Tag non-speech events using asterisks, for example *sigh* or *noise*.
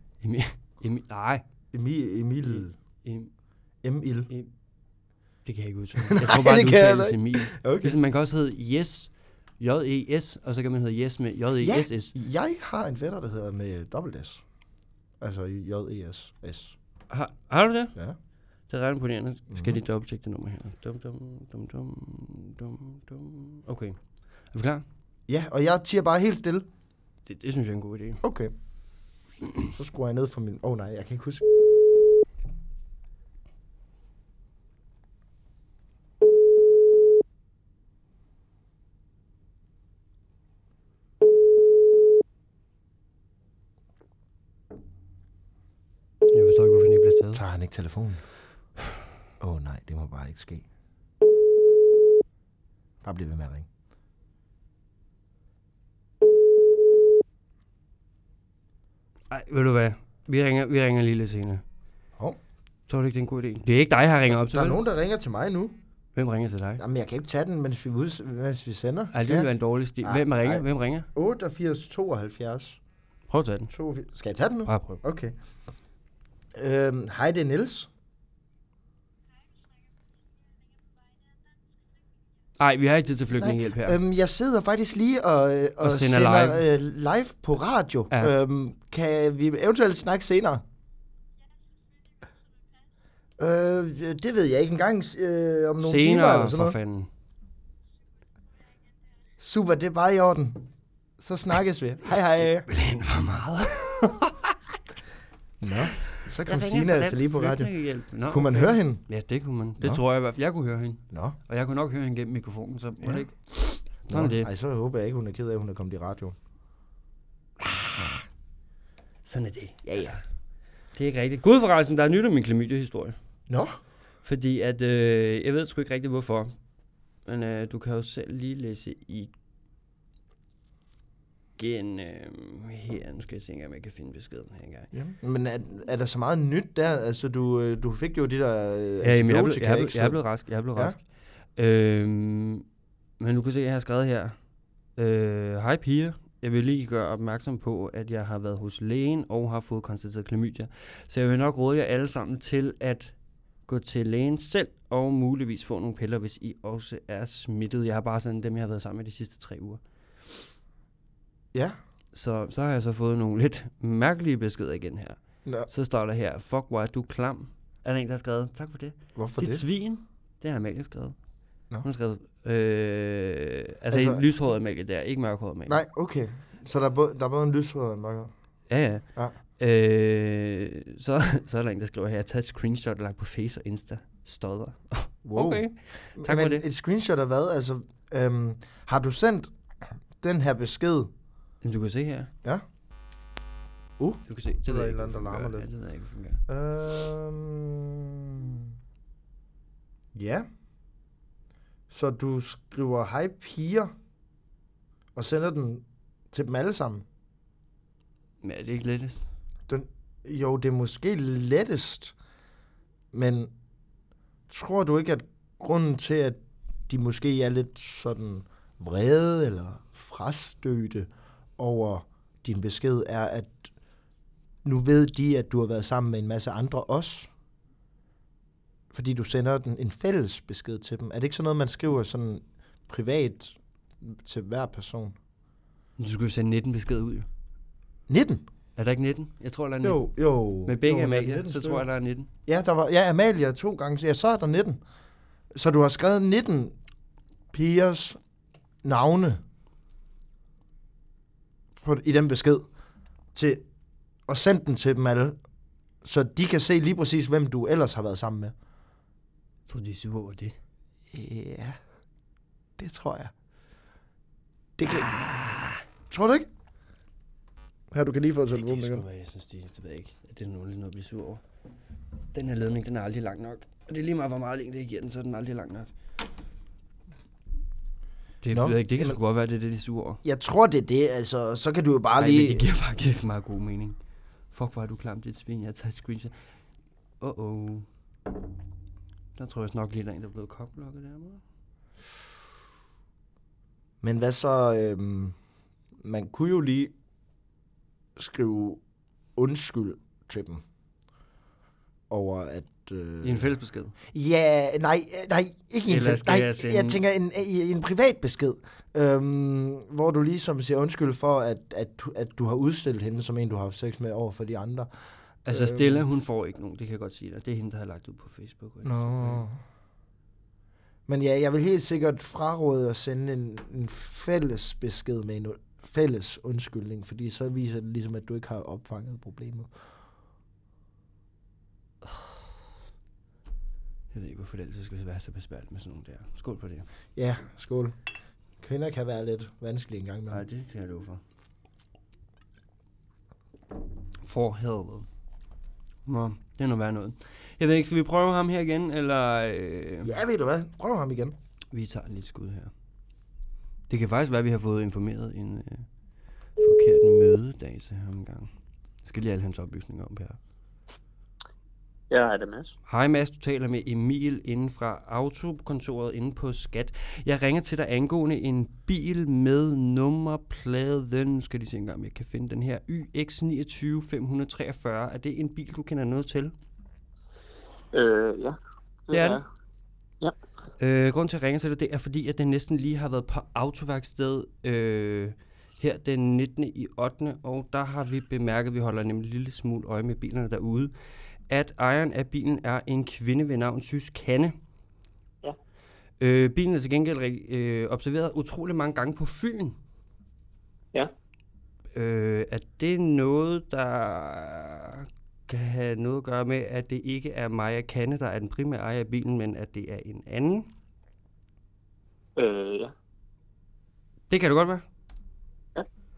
Emil, Emil, nej. Emil. Emil. Em, Emil. em, det kan jeg ikke *laughs* udtale. Jeg tror Nej, bare, det det kan jeg heller udtales ikke. Emil. Okay. Ligesom man kan også hedde Yes, J-E-S, og så kan man hedde Yes med Ja. J-E-S-S. Jeg har en fætter, der hedder med dobbelt S. Altså J-E-S-S. Har, har du det? Ja. Mhm. Det er ret imponerende. Skal jeg lige dobbelttjekke det nummer her? Dum, dum, dum, dum, dum, dum. Okay. Er vi klar? Ja, og jeg tiger bare helt stille. Det, det synes jeg er en god idé. Okay. Så skruer jeg ned for min... Åh oh, nej, jeg kan ikke huske. Jeg forstår ikke, hvorfor den ikke bliver taget. Tager han ikke telefonen? Åh oh, nej, det må bare ikke ske. Bare bliv ved med at ringe. Nej, ved du hvad? Vi ringer, vi ringer lige lidt senere. Hov. Tror du ikke, det er en god idé? Det er ikke dig, jeg har ringet op til. Der er vel? nogen, der ringer til mig nu. Hvem ringer til dig? Jamen, jeg kan ikke tage den, mens vi, ud, mens vi sender. Ej, det ville være en dårlig stil. Nej, Hvem ringer? nej. Hvem ringer? 88, 72, Prøv at tage den. 82. Skal jeg tage den nu? Bare prøv. Okay. Øhm, hej, det er Niels. Nej, vi har ikke tid til flygtningehjælp her. Øhm, jeg sidder faktisk lige og, øh, og, Og og sender sender, sender live. Øh, live på radio. Ja. Ja. Øhm, kan vi eventuelt snakke senere? Øh, det ved jeg ikke engang øh, om nogle timer eller Senere, sådan for noget. fanden. Super, det er bare i orden. Så snakkes vi. Hej hej. Simpelthen for meget. Nå, så kom Sina altså lige på radio. Nå, Kunne man høre hende? Ja, det kunne man. Det Nå. tror jeg i hvert fald. Jeg kunne høre hende. Nå. Og jeg kunne nok høre hende gennem mikrofonen, så må Ja. det ikke. Sådan er Nå. det. Ej, så håber jeg ikke, hun er ked af, at hun er kommet i radio. Sådan er det. Altså, Ja, ja. Det er ikke rigtigt. Gud forresten, der er nyt om min klamydia-historie. Nå, Fordi at, øh, jeg ved sgu ikke rigtigt hvorfor. Men øh, du kan jo selv lige læse igen øh, her. Nu skal jeg tænke, om jeg kan finde beskeden her engang. Jamen. men er, er der så meget nyt der? Altså, du, øh, du fik jo de der øh, Ja, jamen, jeg, er blevet, antibiotika, jeg, er blevet, ikke? jeg er blevet rask. Jeg er blevet Ja. rask. Øhm, men du kan se, at jeg har skrevet her. Øh, Hej piger. Jeg vil lige gøre opmærksom på, at jeg har været hos lægen og har fået konstateret klamydia. Så jeg vil nok råde jer alle sammen til at gå til lægen selv og muligvis få nogle piller, hvis I også er smittet. Jeg har bare sådan dem, jeg har været sammen med de sidste tre uger. Ja. Så, så har jeg så fået nogle lidt mærkelige beskeder igen her. Nå, Så står der her, fuck, hvor er du klam. Er der en, der har skrevet, tak for det. hvorfor det er det? et svin. Det har Amalie skrevet. Nå. Hun har skrevet, øh, altså, Altså- altså lyshåret Amalie der, ikke mørkhåret Amalie. Nej, okay. Så der er både, der er både en lyshåret og en mørkhåret. Ja, ja. Ja. Øh, så, *laughs* så er der en, der skriver her, jeg har taget et screenshot og lagt på Face og Insta. Stodder. Wow. Okay. Tak Men for det. et screenshot af hvad? Altså, øhm, har du sendt den her besked? Jamen, du kan se her. Ja. Uh, du kan se. Det, der ved er jeg en ikke, eller anden, der hvorfor larmer det gør. lidt. Ja, det ved jeg ikke, hvorfor det Øhm, ja. Så du skriver hej piger, og sender den til dem alle sammen? gør. Men er det ikke lettest? Jo, det er måske lettest, men tror du ikke, at grunden til, at de måske er lidt sådan vrede eller frastødte over din besked, er, at nu ved de, at du har været sammen med en masse andre også? Fordi du sender den en fælles besked til dem. Er det ikke sådan noget, man skriver sådan privat til hver person? Men Du skulle jo sende 19 besked ud, jo. 19? Er der ikke 19? Jeg tror, der er 19. jo. Med begge Jo, der er Amalie, 19 så tror stykker. jeg, der er 19. Ja, der var, ja, Amalia to gange. Ja, så er der 19. Så du har skrevet 19 pigers navne på, i den besked til, og sendt den til dem alle, så de kan se lige præcis, hvem du ellers har været sammen med. Jeg tror, de er sure over det. Ja, det tror jeg. Det kan... Ah. Tror du ikke? Her, du kan lige få Det, det, det, jeg synes, de, det ved jeg ikke. Det er noget, noget at blive sur over. Den her ledning, den er aldrig lang nok. Og det er lige meget, hvor meget længde jeg giver den, så er den aldrig lang nok. Det, Nå, Nå, ikke. det kan jamen- sgu godt være, det er det, de er sure over. Jeg tror, det er det, altså. Så kan du jo bare Nej, lige... men det giver faktisk meget god mening. Fuck, hvor er du klam, dit svin. Jeg har taget et screenshot. Åh, oh, oh. Der tror jeg nok lige, der er en, der er blevet kokblokket der. hva'? Men hvad så? Øhm, man kunne jo lige skrive undskyld til dem over at... Øh, Det er en fælles besked. Ja, nej, øh, nej, ikke i en Eller fælles. skal Nej, jeg jeg, sende- tænker en, i- i en privat besked, øhm, hvor du ligesom siger undskyld for, at, at, du- at du har udstillet hende som en, du har haft sex med over for de andre. Altså, Øhm. Stella, hun får ikke nogen. Det kan jeg godt sige dig. Det er hende, der har lagt ud på Facebook. og Instagram. Men ja, jeg vil helt sikkert fraråde at sende en, en fælles besked med en u- fælles undskyldning, fordi så viser det ligesom, at du ikke har opfanget problemet. Jeg ved ikke, hvorfor det altid skal være så besværligt med sådan nogle der. Skål på det. Ja, skål. Kvinder kan være lidt vanskelige en gang Nej, imellem. det kan jeg love for. For helvede. Nå, det er noget værd noget. Jeg ved ikke, skal vi prøve ham her igen, eller øh, Ja, ved du hvad? Prøv ham igen. vi tager lidt skud her. Det kan faktisk være, at vi har fået informeret en øh, forkert mødedag til ham engang. Jeg skal lige have alle hans oplysninger om her. Ja, er det Mads? Hej Mads, du taler med Emil inden fra Autokontoret inde på Skat. Jeg ringer til dig angående en bil med nummerpladen. Nu skal jeg lige se engang, om jeg kan finde den her. YX29543. Er det en bil, du kender noget til? Øh, ja. Det er det. Øh, grunden til, at jeg ringer til dig, det er fordi, at den næsten lige har været på autoværksted øh, her den 19. i 8. Og der har vi bemærket, at vi holder nemlig en lille smule øje med bilerne derude, at ejeren af bilen er en kvinde ved navn Sys Kanne. Ja. Øh, bilen er til gengæld reg- øh, observeret utrolig mange gange på Fyn. Ja. Øh, er det noget, der kan have noget at gøre med, at det ikke er Maja Kanne, der er den primære ejer af bilen, men at det er en anden? Øh, ja. Det kan det godt være. Ja.